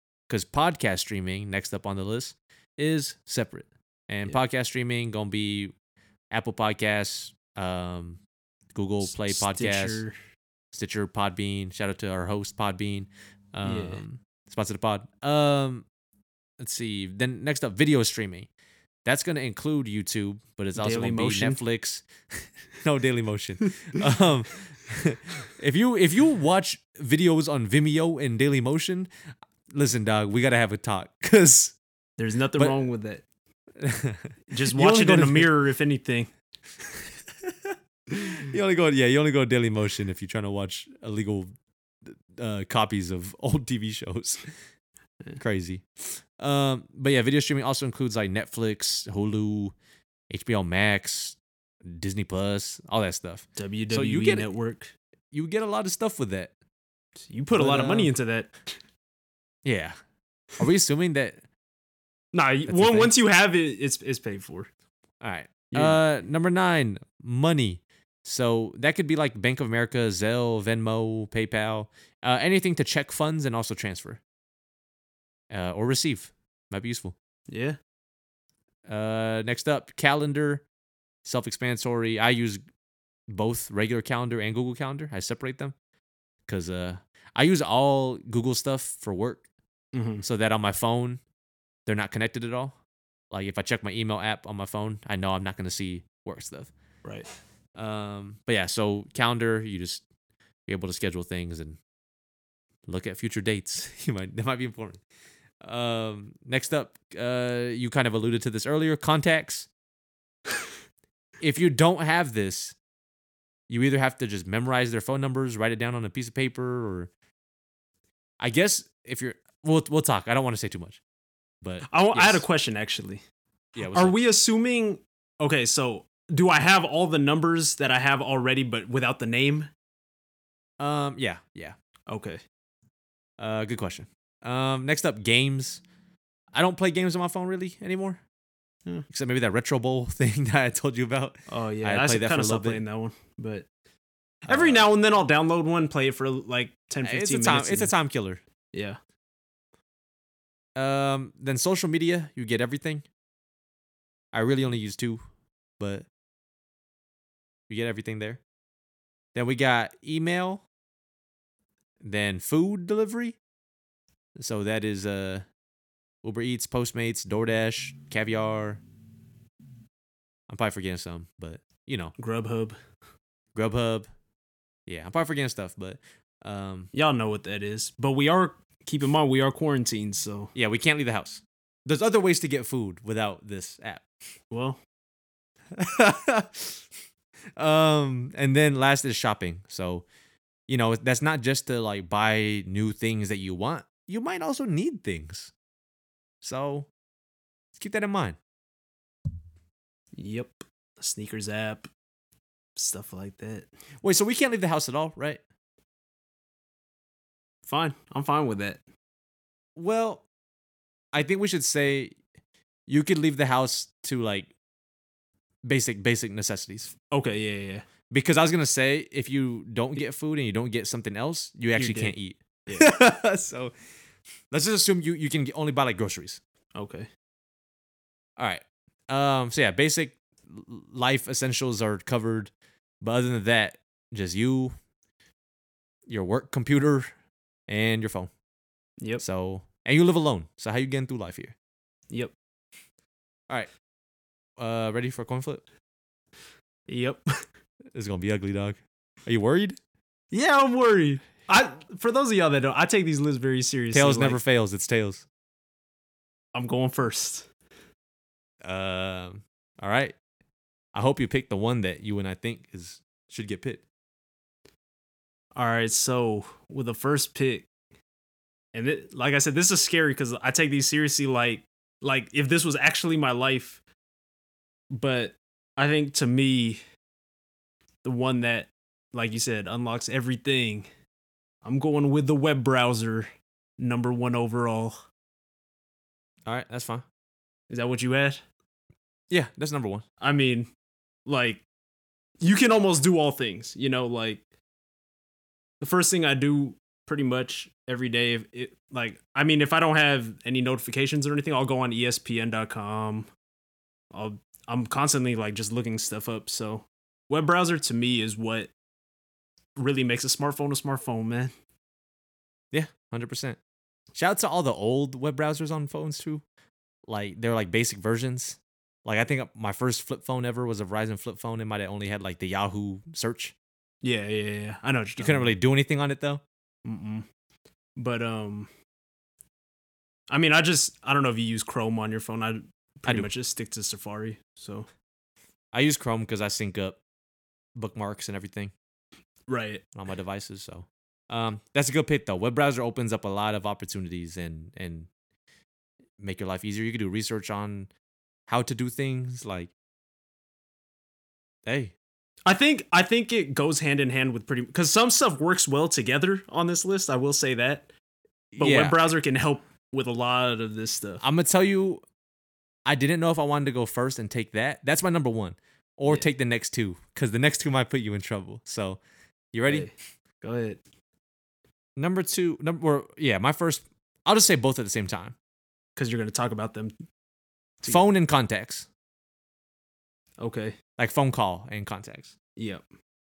because podcast streaming, next up on the list, is separate. And Yeah. podcast streaming going to be Apple Podcasts, um, Google Play Podcasts, Stitcher. Stitcher, Podbean. Shout out to our host, Podbean. Um, Yeah. Sponsor the pod. Um, let's see. Then next up, video streaming. That's going to include YouTube, but it's also going to be Dailymotion. Netflix. no, Daily Motion. um, if you if you watch videos on Vimeo and Daily Motion, listen, dog, we got to have a talk because There's nothing but- wrong with that. Just You watch only it go in to- a mirror, if anything. you only go yeah you only go Daily Motion if you're trying to watch illegal uh, copies of old TV shows. Crazy. Um, but yeah, video streaming also includes like Netflix, Hulu, HBO Max, Disney Plus, all that stuff. WWE get it. E Network. You get a lot of stuff with that. You put But, a lot of money uh, into that. Yeah. Are we assuming that? Nah, the one, thing. once you have it, it's it's paid for. All right. Yeah. Uh, number nine, money. So that could be like Bank of America, Zelle, Venmo, PayPal, uh, anything to check funds and also transfer uh, or receive. Might be useful. yeah. Uh, next up, calendar, self-explanatory. I use both regular calendar and Google Calendar. I separate them because uh, I use all Google stuff for work, Mm-hmm. so that on my phone, they're not connected at all. Like if I check my email app on my phone, I know I'm not gonna see work stuff. Right. Um, but yeah, so calendar, you just be able to schedule things and look at future dates. You might that might be important. Um, next up, uh, you kind of alluded to this earlier. Contacts. if you don't have this, you either have to just memorize their phone numbers, write it down on a piece of paper, or I guess if you're, we'll we'll talk. I don't want to say too much, but I, wa- I had a yes. question actually. Yeah, what's Are up? we assuming? Okay, so do I have all the numbers that I have already, but without the name? Um, yeah, yeah. Okay. Uh, good question. Um, next up, games. I don't play games on my phone really anymore, Hmm. except maybe that Retro Bowl thing that I told you about. Oh I yeah, I, played that for a little kind of stopped bit. playing that one, but every Uh, now and then I'll download one, play it for like 10, 15 it's a minutes. time. It's a and- time killer. Yeah. Um, then social media, you get everything. I really only use two, but you get everything there. Then we got email. Then food delivery. So that is uh, Uber Eats, Postmates, DoorDash, Caviar. I'm probably forgetting some, but you know, Grubhub. Grubhub. Yeah, I'm probably forgetting stuff, but um, Y'all know what that is, but we are keep in mind we are quarantined, so yeah, we can't leave the house. There's other ways to get food without this app. well, um, and then last is shopping. So, you know, that's not just to like buy new things that you want. You might also need things. So, keep that in mind. yep. Sneakers app, stuff like that. Wait, so we can't leave the house at all, right? Fine, I'm fine with that. Well, I think we should say you could leave the house to like basic basic necessities. Okay, yeah, yeah, yeah. Because I was gonna say, if you don't get food and you don't get something else, you actually dead. can't eat. so let's just assume you, you can only buy like groceries. Okay. All right. Um, so yeah, basic l- life essentials are covered. But other than that, just you, your work computer, and your phone. Yep. So and you live alone. So how you getting through life here? Yep. Uh, ready for a coin flip? Yep. It's gonna be ugly, dog. Are you worried? yeah, I'm worried. I for those of y'all that don't, I take these lists very seriously. Tails Like, never fails. It's tails. I'm going first. Um. All right. I hope you pick the one that you and I think is should get picked. All right, so with the first pick, and it, like I said, this is scary because I take these seriously. Like, like if this was actually my life, but I think to me, the one that, like you said, unlocks everything. I'm going with the web browser, number one overall. All right, that's fine. Is that what you had? Yeah, that's number one. I mean, like, you can almost do all things, you know, like, the first thing I do pretty much every day, if it, like, I mean, if I don't have any notifications or anything, I'll go on E ESPN.com. I'll, I'm constantly, like, just looking stuff up. So, web browser to me is what really makes a smartphone a smartphone, man. Hundred percent. Shout out to all the old web browsers on phones too. Like they're like basic versions. Like I think my first flip phone ever was a Verizon flip phone. It might have only had like the Yahoo search. Yeah, yeah, yeah. I know what You you're couldn't talking really do anything on it though. Mm-mm. But um, I mean, I just I don't know if you use Chrome on your phone. I pretty do. much just stick to Safari. So I use Chrome because I sync up bookmarks and everything right, on my devices. So um, that's a good pick though. Web browser opens up a lot of opportunities and and make your life easier. You can do research on how to do things. Like, hey, I think I think it goes hand in hand with pretty because some stuff works well together on this list. I will say that, but yeah. web browser can help with a lot of this stuff. I'm gonna tell you, I didn't know if I wanted to go first and take that. That's my number one, or Yeah. take the next two, because the next two might put you in trouble. So, you ready? Hey, go ahead. Number two, number or, yeah, my first. I'll just say both at the same time. Because you're gonna talk about them. Two. Phone and contacts, Okay. like phone call and contacts. Yep.